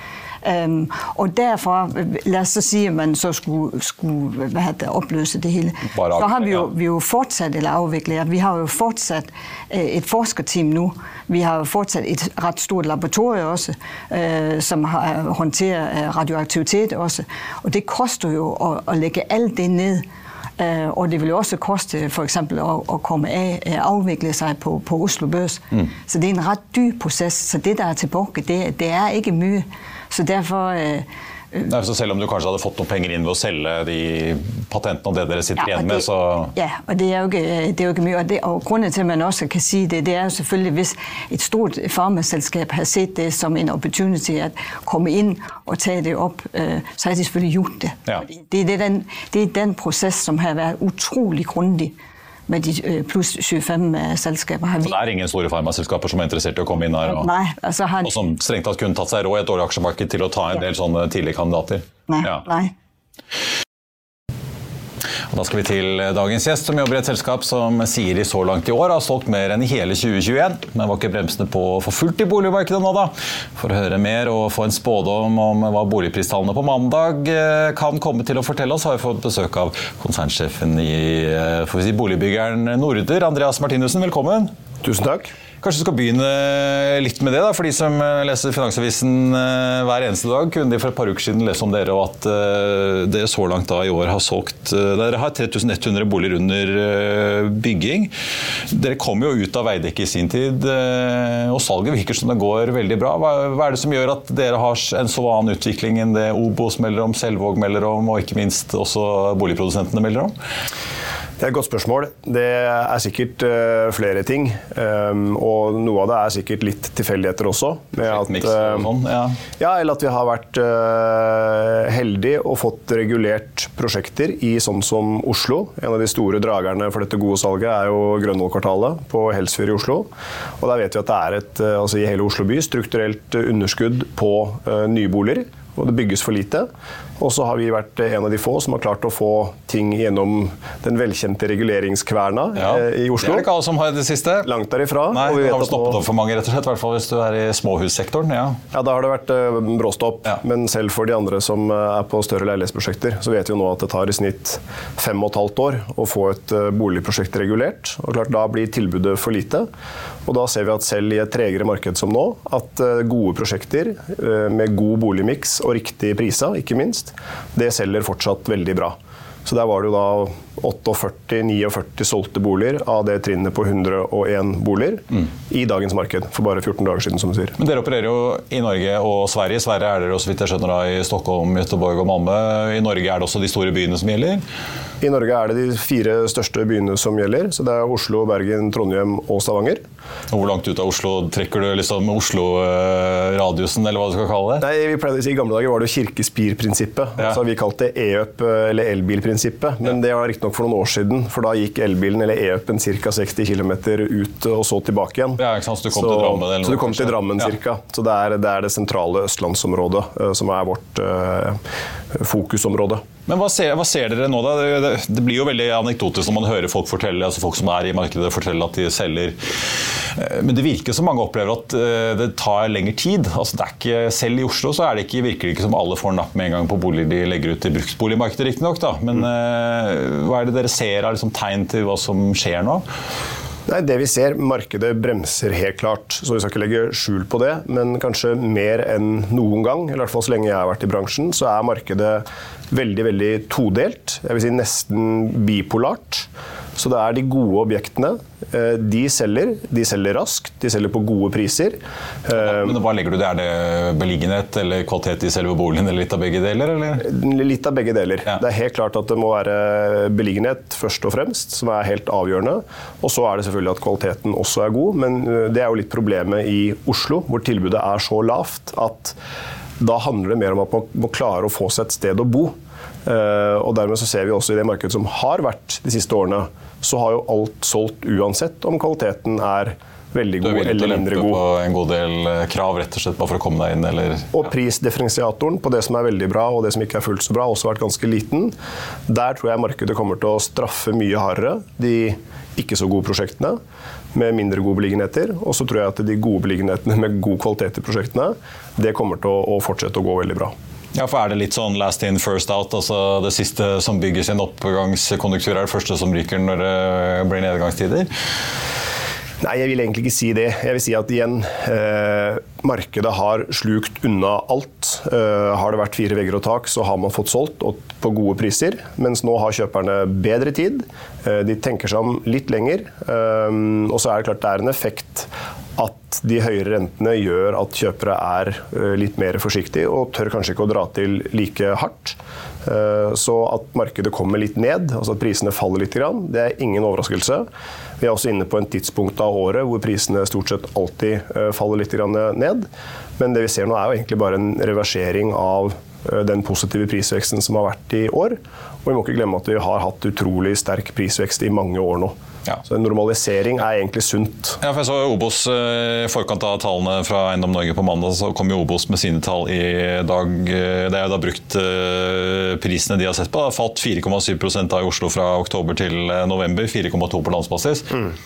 Um, og derfor, la oss så si at man så skulle, skulle det, oppløse det hele, så har vi jo, vi jo fortsatt, eller avviklet, vi har jo fortsatt uh, et forskerteam nå. Vi har jo fortsatt et rett stort laboratorium også, uh, som har, håndterer øh, radioaktivitet også. Og det koster jo å, å legge alt det ned. Uh, og det vil jo også koste f.eks. Å, å komme av, avvikle seg på, på Oslo Børs. Mm. Så det er en rett dyr prosess. Så det der er tilbake, det, det er ikke mye. Så derfor øh, Nei, så selv om du kanskje hadde fått noen penger inn ved å selge de patentene og det dere sitter ja, igjen med, så Ja, og det er jo ikke, det er jo ikke mye. Og, det, og, grunnen til at man også kan si det, det er jo selvfølgelig hvis et stort farmaselskap har sett det som en opportunity å komme inn og ta det opp, øh, så har de selvfølgelig gjort det. Ja. Det, er den, det er den prosess som har vært utrolig grundig med de øh, pluss 25 øh, selskaper. Så det er ingen store farmaselskaper som er interessert i å komme inn her? Og, nei, altså han, og som strengt tatt kunne tatt seg råd i et dårlig aksjemarked til å ta en del sånne tidlige kandidater? Nei. Ja. nei. Da skal vi til dagens gjest, som jobber i et selskap som Siri så langt i år har solgt mer enn i hele 2021. Men var ikke bremsene på for fullt i boligmarkedet nå, da? For å høre mer og få en spådom om hva boligpristallene på mandag eh, kan komme til å fortelle oss, har vi fått besøk av konsernsjefen i eh, si, boligbyggeren Norder, Andreas Martinussen. Velkommen. Tusen takk. Kanskje du skal begynne litt med det, da, for de som eh, leser Finansavisen eh, hver eneste dag. Kunne de for et par uker siden lese om dere, og at uh, dere så langt da i år har solgt Dere har 3100 boliger under bygging. Dere kom jo ut av Veidekke i sin tid, og salget virker som det går veldig bra. Hva, er det som gjør at dere har en så annen utvikling enn det Obos melder om, Selvåg melder om, og ikke minst også boligprodusentene melder om? Det er et godt spørsmål. Det er sikkert uh, flere ting. Um, og noe av det er sikkert litt tilfeldigheter også. Med at, uh, sånn, ja. ja. eller at vi har vært uh, heldige og fått regulert prosjekter i sånn som Oslo. En av de store dragerne for dette gode salget er jo Grønvoll-kvartalet på Helsfyr i Oslo. Og der vet vi at det er et, altså i hele Oslo by strukturelt underskudd på nyboliger og det bygges for lite. Og så har vi vært en av de få som har klart å få ting gjennom den velkjente reguleringskverna ja, eh, i Oslo. Det er det ikke alle som har det siste. Langt derifra. Nei, og vi har stoppet opp for mange, rett og slett, i hvert fall hvis du er i småhussektoren. Ja, ja da har det vært uh, bråstopp. Ja. Men selv for de andre som uh, er på større leilighetsprosjekter, så vet vi jo nå at det tar i snitt fem og et halvt år å få et uh, boligprosjekt regulert. Og klart Da blir tilbudet for lite. Og da ser vi at selv i et tregere marked som nå, at gode prosjekter med god boligmiks og riktig priser, ikke minst, det selger fortsatt veldig bra. Så der var det jo da 48-49 solgte boliger av det trinnet på 101 boliger mm. i dagens marked for bare 14 dager siden, som du sier. Men dere opererer jo i Norge og Sverige. Sverige er dere også, vidt jeg skjønner, da, i Stockholm, Göteborg og Malmö. I Norge er det også de store byene som gjelder? I Norge er det de fire største byene som gjelder. så Det er Oslo, Bergen, Trondheim og Stavanger. Og Hvor langt ut av Oslo trekker du liksom Oslo-radiusen, eller hva du skal kalle det? Nei, vi pleide å si I gamle dager var det kirkespirprinsippet. Ja. Så har vi kalt det e-up, eller elbilprinsippet. Men ja. det var riktignok for noen år siden, for da gikk elbilen eller e-upen ca. 60 km ut og så tilbake igjen. Ja, ikke sant? Så du kom så, til Drammen? Eller så du kom til Drammen ja. Så det er, det er, det sentrale østlandsområdet uh, som er vårt uh, fokusområde. Men hva ser, hva ser, dere nå, da? Det, det, blir jo veldig anekdotisk når man hører folk fortelle, altså folk som er i markedet fortelle at de selger. Eh, men det virker som mange opplever at eh, det tar lengre tid. Altså ikke, selv i Oslo så det ikke, virker det ikke som alle får napp med en gang på boliger de legger ut i bruktboligmarkedet, riktignok. Men mm. hva er det dere ser av liksom, tegn til hva som skjer nå? Nei, det vi ser, Markedet bremser helt klart, så vi skal ikke legge skjul på det. Men kanskje mer enn noen gang, i hvert fall så lenge jeg har vært i bransjen, så er markedet veldig veldig todelt. Jeg vil si nesten bipolart. Så det er de gode objektene. Eh, de selger. De selger raskt, de selger på gode priser. Ja, men hva legger du det? Er det beliggenhet eller kvalitet i selve boligen, eller litt av begge deler? Eller? Litt av begge deler. Ja. Det er helt klart at det må være beliggenhet først og fremst, som er helt avgjørende. Og så er det selvfølgelig at kvaliteten også er god, men eh, det er jo litt problemet i Oslo, hvor tilbudet er så lavt at da handler det mer om at man må klare å få seg et sted å bo. Eh, og dermed så ser vi også i det markedet som har vært de siste årene, så har jo alt solgt uansett om kvaliteten er veldig god eller mindre god. Du er villig til å lempe på en god del eh, krav rett og slett bare for å komme deg inn? Eller? Og prisdifferensiatoren på det som er veldig bra og det som ikke er fullt så bra, har også vært ganske liten. Der tror jeg markedet kommer til å straffe mye hardere de ikke så gode prosjektene med mindre gode beliggenheter. Og så tror jeg at de gode beliggenhetene med god kvalitet i prosjektene, det kommer til å, fortsette å gå veldig bra. Ja, for Er det litt sånn last in, first out? altså Det siste som bygger sin oppgangskonjunktur, er det første som ryker når det blir nedgangstider? Nei, jeg vil egentlig ikke si det. Jeg vil si at igjen, eh, markedet har slukt unna alt. Eh, har det vært fire vegger og tak, så har man fått solgt på gode priser. Mens nå har kjøperne bedre tid. Eh, de tenker seg om litt lenger. Eh, og så er det klart det er en effekt at de høyere rentene gjør at kjøpere er litt mer forsiktige og tør kanskje ikke å dra til like hardt. Så at markedet kommer litt ned, altså at prisene faller litt, det er ingen overraskelse. Vi er også inne på en tidspunkt av året hvor prisene stort sett alltid faller litt ned. Men det vi ser nå er jo egentlig bare en reversering av eh, den positive prisveksten som har vært i år. Og vi må ikke glemme at vi har hatt utrolig sterk prisvekst i mange år nå. Ja. Så en normalisering er egentlig sunt. Ja, for jeg så Obos I forkant av tallene fra Eiendom Norge på mandag, så kom jo Obos med sine tall i dag. Det er jo da brukt prisene de har sett på. Det har falt 4,7 da i Oslo fra oktober til november. 4,2 på landsbasis. Mm.